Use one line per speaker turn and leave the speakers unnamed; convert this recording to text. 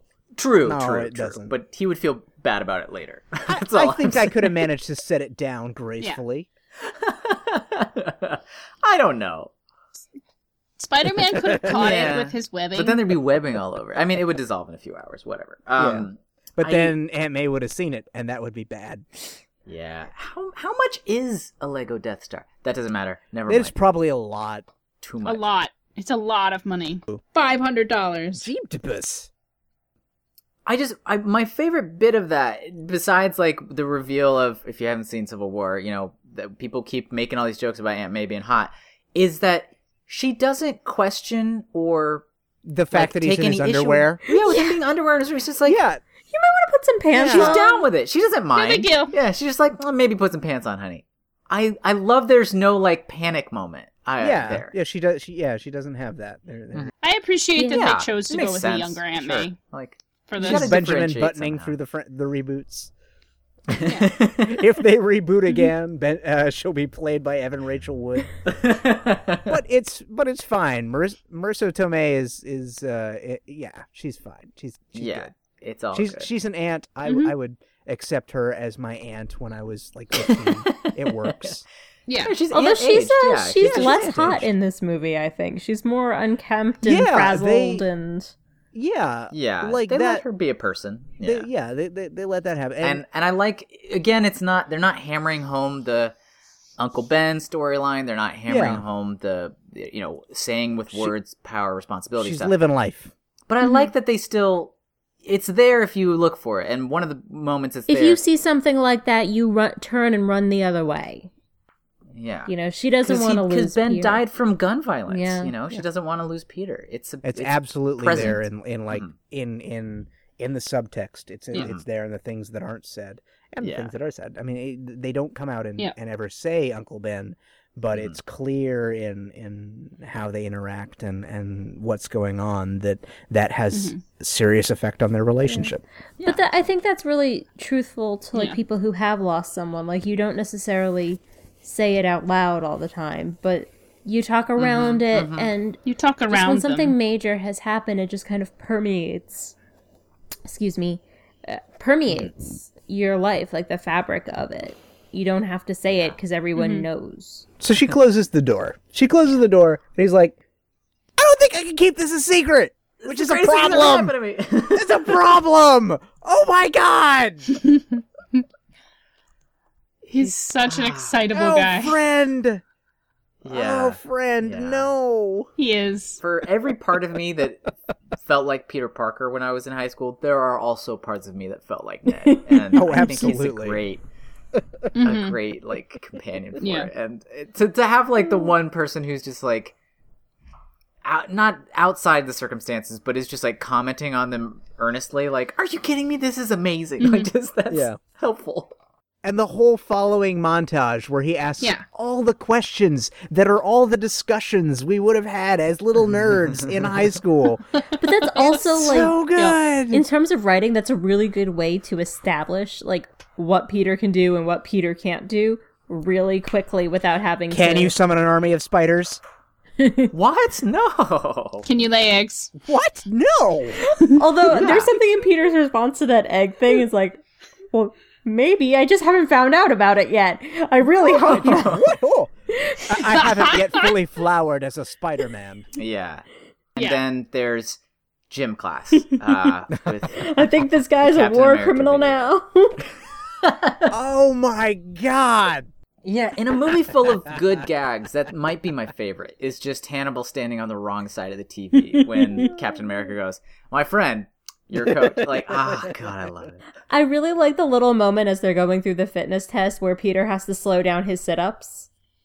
true,
No,
true,
it
true.
doesn't.
But he would feel bad about it later. That's all
I
I'm
think I
saying.
could have managed to set it down gracefully.
I don't know.
Spider Man could have caught
Yeah.
it with his webbing.
But then there'd be webbing all over. I mean, it would dissolve in a few hours. Whatever. Um,
But
I-
then Aunt May would have seen it, and that would be bad.
yeah. How how much is a Lego Death Star? That doesn't matter. Never
It's
mind.
probably a lot.
Too
a
much.
lot. It's a lot of money. Five hundred dollars.
Jeeptibus.
I just I my favorite bit of that besides like the reveal of if you haven't seen Civil War, you know, that people keep making all these jokes about Aunt May being hot is that she doesn't question or
The fact
like,
that he's
take
in his
any issue-
underwear.
Yeah, with him being underwear and it's just like
Yeah,
You might want to put some pants
she's
on.
down with it. She doesn't mind.
big deal.
Yeah, she's just like "Well, maybe put some pants on, honey. I I love there's no like panic moment. I,
yeah,
Uh, there.
yeah. She does. She yeah. She doesn't have that. There, there.
I appreciate that
Yeah,
they chose to
it
go
makes
with
sense.
a younger Aunt
Sure.
May
Like
for
You
this.
gotta
Just Benjamin
differentiate
buttoning
somehow.
through the fr- the reboots. if they
Mm-hmm.
reboot again, ben, uh, she'll be played by Evan Rachel Wood. but it's but it's fine. Mar- Marissa Tomei is is uh, i yeah, she's fine. She's, she's
yeah, Oh, Mm-hmm.
good.
it's all
she's
good.
she's an aunt. I I would accept her as my aunt when I was like 15. it works.
Yeah.
Yeah, she's
Although
aunt
she's
aged.
uh,
Yeah,
she's
just
less
aunt
hot
aged.
in this movie, I think. She's more unkempt and
Yeah,
frazzled
they-
and
Yeah,
Yeah,
like
they
that.
let her be a person. Yeah.
They, yeah, they, they they let that happen.
and and I like again, it's not they're not hammering home the Uncle Ben storyline. They're not hammering
Yeah.
home the you know saying with words power responsibility
she's
stuff.
living Mhm. life.
but I like that they still it's there if you look for it. And one of the moments it's
if
there.
you see something like that, you run, turn and run the other way.
yeah.
You know, she doesn't
he-
want to lose.
Ben
Peter.
died from gun violence.
Yeah.
You know, she doesn't want to lose Peter. It's a,
It's, absolutely
present.
there in in like
Mhm.
in in in the subtext. It's in,
Yeah.
it's there in the things that aren't said and
Yeah.
the things that are said. I mean, it, they don't come out and,
Yeah.
and ever say Uncle Ben, but
Mhm.
it's clear in in how they interact and and what's going on that that has serious effect on their relationship.
But that, I think that's really truthful to like
Yeah.
people who have lost someone. Like you don't necessarily say it out loud all the time, but you talk around it, and
You talk
just
around
when something
them.
major has happened, it just kind of permeates. Excuse me, uh, permeates your life, like the fabric of it. You don't have to say it because everyone knows.
So she closes the door. She closes the door, and he's like, "I don't think I can keep this a secret." Which is a problem. It's a problem. Oh my god.
He's such an excitable
Oh,
guy.
friend.
yeah.
Oh, friend,
Yeah.
no.
He is.
for every part of me that felt like Peter Parker when I was in high school, there are also parts of me that felt like Ned. And
Oh,
I think he's a
absolutely.
great, a great like companion for
Mm-hmm. Yeah. Mm.
it. And it- to to have like the one person who's just like out, not outside the circumstances, but is just like commenting on them earnestly, like, "Are you kidding me? This is amazing!"
Mm-hmm.
Like, just that's
Yeah.
helpful.
And the whole following montage where he asks
Yeah.
all the questions that are all the discussions we would have had as little nerds in high school.
But that's also like
so good.
in terms of writing that's a really good way to establish like what peter can do and what peter can't do really quickly without having
Can
to
you summon an army of spiders?
What? No.
Can you lay eggs?
What? No.
although there's something in peter's response to that egg thing is like well maybe i just haven't found out about it yet i really hope not
What? Oh. I-, I haven't yet fully flowered as a Spider-Man.
Yeah. And
Yeah.
then there's gym class uh, with
i think this guy's a
Captain
war
America
criminal
video.
now
Oh my god.
Yeah, in a movie full of good gags, that might be my favorite. Is just Hannibal standing on the wrong side of the TV when Captain America goes, "My friend, your coach. Like, ah, God, I love it.
I really like the little moment as they're going through the fitness test where Peter has to slow down his sit ups.